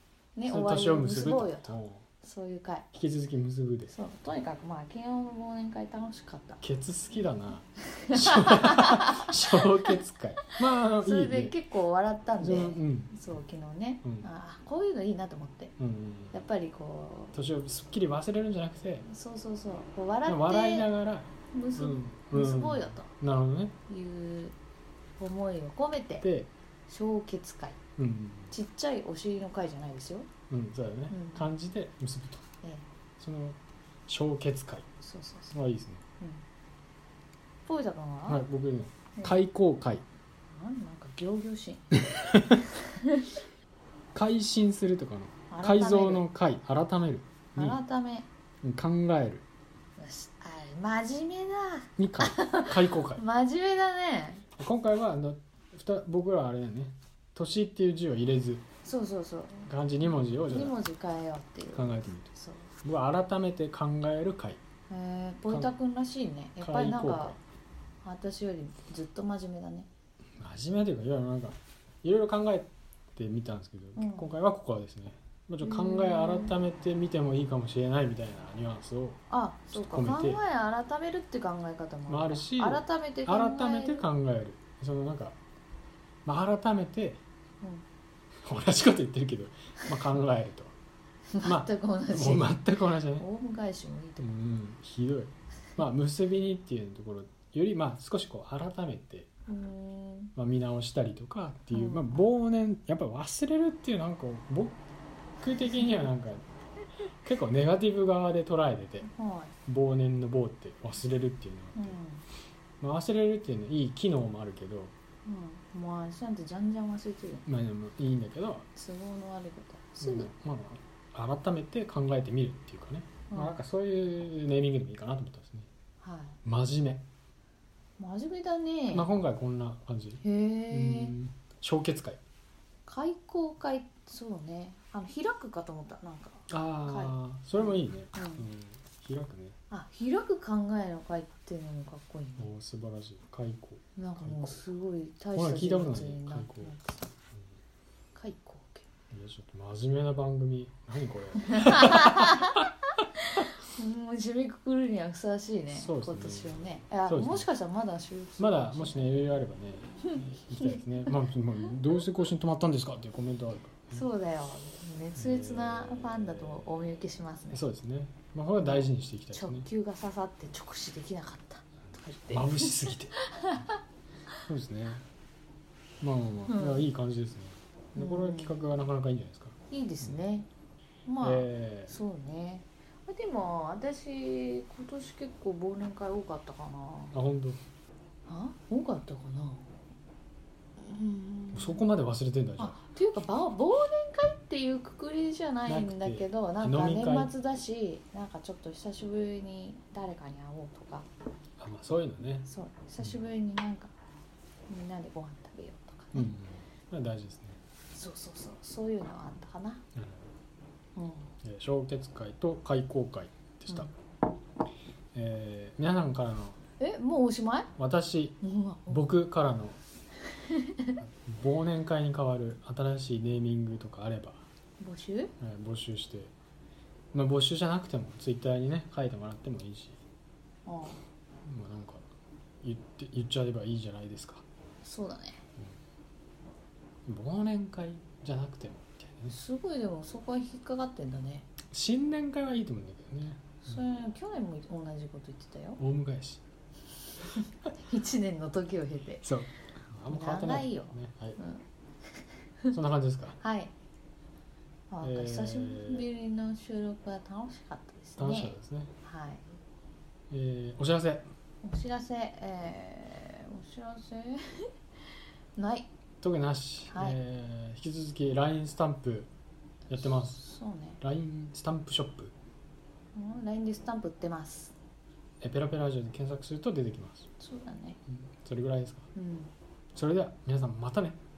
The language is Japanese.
ねそ終のわ年りをを結結ぶぼうよととうんそういう会引き続き結ぶですそうとにかくまあ慶応の忘年会楽しかったケツ好きだな 小血会まあいそいれでね結構笑ったんそでれうんそう昨日ね、うんああこういうのいいなと思ってうんうんやっぱりこ年をすっきり忘れるんじゃなくてうそうそうそうこう笑笑いなってがら結,、うん結ぼうよなるほどねという思いを込めてで小結会うんちっちゃいお尻の会じゃないですよ、うんそうだね、うん感じで結ぶとええ、その小結会そうそうそうあいいですねポイタ君は、はい僕ねうん開口会なんなんか行々しい改心するとかの改め改る造の改改めるに改めようん考えるしあれ真面目だ に改改公開真面目だね今回はあのふた僕らはあれだよね「年」っていう字を入れずそうそうそう漢字2文字をじゃ2あ文字変えようっていう考えてみてそう僕は改めて考える回えー、ポイタ君らしいねやっぱり改なん公か私よりずっと真面目だね開真面目というかいやなんかいろいろ考えてみたんですけど、うん今回はここはですねまあちょっと考うえん改めて見てもいいかもしれないみたいなニュアンスをあそうかち考ょっと込めてえ改めるって考え方もまあああるるし改めて考える改めて考えるそのなんか、まあ、改めて 同じこと言ってるけど、まあ、考える とうんまあ全く同じ、もう全く同じだねオウム返しもいいとう思うんひどいまあ結びにっていうところよりまあ少しこう改めて、うーんまあ、見直したりとかっていう、うんまあ、忘年やっぱ忘れるっていうなんか僕的にはなんか結構ネガティブ側で捉えてては忘年の忘って忘れるっていうのは、いうんまあ、忘れるっていうのはいい機能もあるけど、うんもうあれちゃんとじゃんじゃん忘れてるよまあ、でもいいんだけど都合の悪いことすぐ、まあ、改めて考えてみるっていうかね、うんまあ、なんかそういうネーミングでもいいかなと思ったんですねはい真面真面目だね、目、まあ、今回こんな感じへうえん小結会開口会そうねあの開くかと思ったなんか、ああそれもいいね、うんうん、開くねあ開く考えの会っていうのもかっこいいねおー素晴らしい開口なんかもうすごい大ほしらた聞いた人こと物ないになっ開て口た開口系いやちょっと真面目な番組何これもう締めくくるにはふさわしいねそうですね今年はねあそうですねもしかしたらまだ収録すまるかだもししね余裕あればね行きたいです ね、まあ、もうどうして更新止まったんですかっていうコメントあるから、れないそうだよ熱烈なファンだとお見受けしますねそうですねまあこれは大事にしていきたいです直ね球が刺さって直視できなかったとか言って眩しすぎてそうですねまあまあまあ、うんいやいい感じですねでこれは企画がなかなかいいんじゃないですか、いいですねまあ、えーそうねあでも私今年結構忘年会多かったかなあ本当、あ多かったかなうんそこまで忘れてんだじゃああっていうかば忘年会っていうくくりじゃないんだけどなくんてか飲み会年末だしなんかちょっと久しぶりに誰かに会おうとかあ、まあ、そういうのねそう久しぶりになんかみんなでご飯食べようとかね、うん、うんまあ、大事ですね、そうそうそうそういうのはあったかなうんうんえー小結会と開講会でした、うんえー皆さんからのえもうおしまい私うわ僕から の忘年会に代わる新しいネーミングとかあれば募集えー募集して、まあ、募集じゃなくてもツイッターにね書いてもらってもいいし、ああまあ、なんか言って言っちゃえばいいじゃないですかそうだね忘年会じゃなくてもみたいなねすごいでもそこは引っかかってんだね新年会はいいと思うんだけどねそれ去年も同じこと言ってたよ大迎えし1年の時を経てそうあんま変わってない,、長いよねはいうん そんな感じですかはいあなんかえー久しぶりの収録は楽しかったですね楽しかったですね、はいえーお知らせお知らせえー、お知らせ ない特になし、はいえー引き続き LINE スタンプやってますそうね LINE スタンプショップうん LINE でスタンプ売ってますえペラペラジオで検索すると出てきます、そうだねうんそれぐらいですかうんそれでは皆さんまたね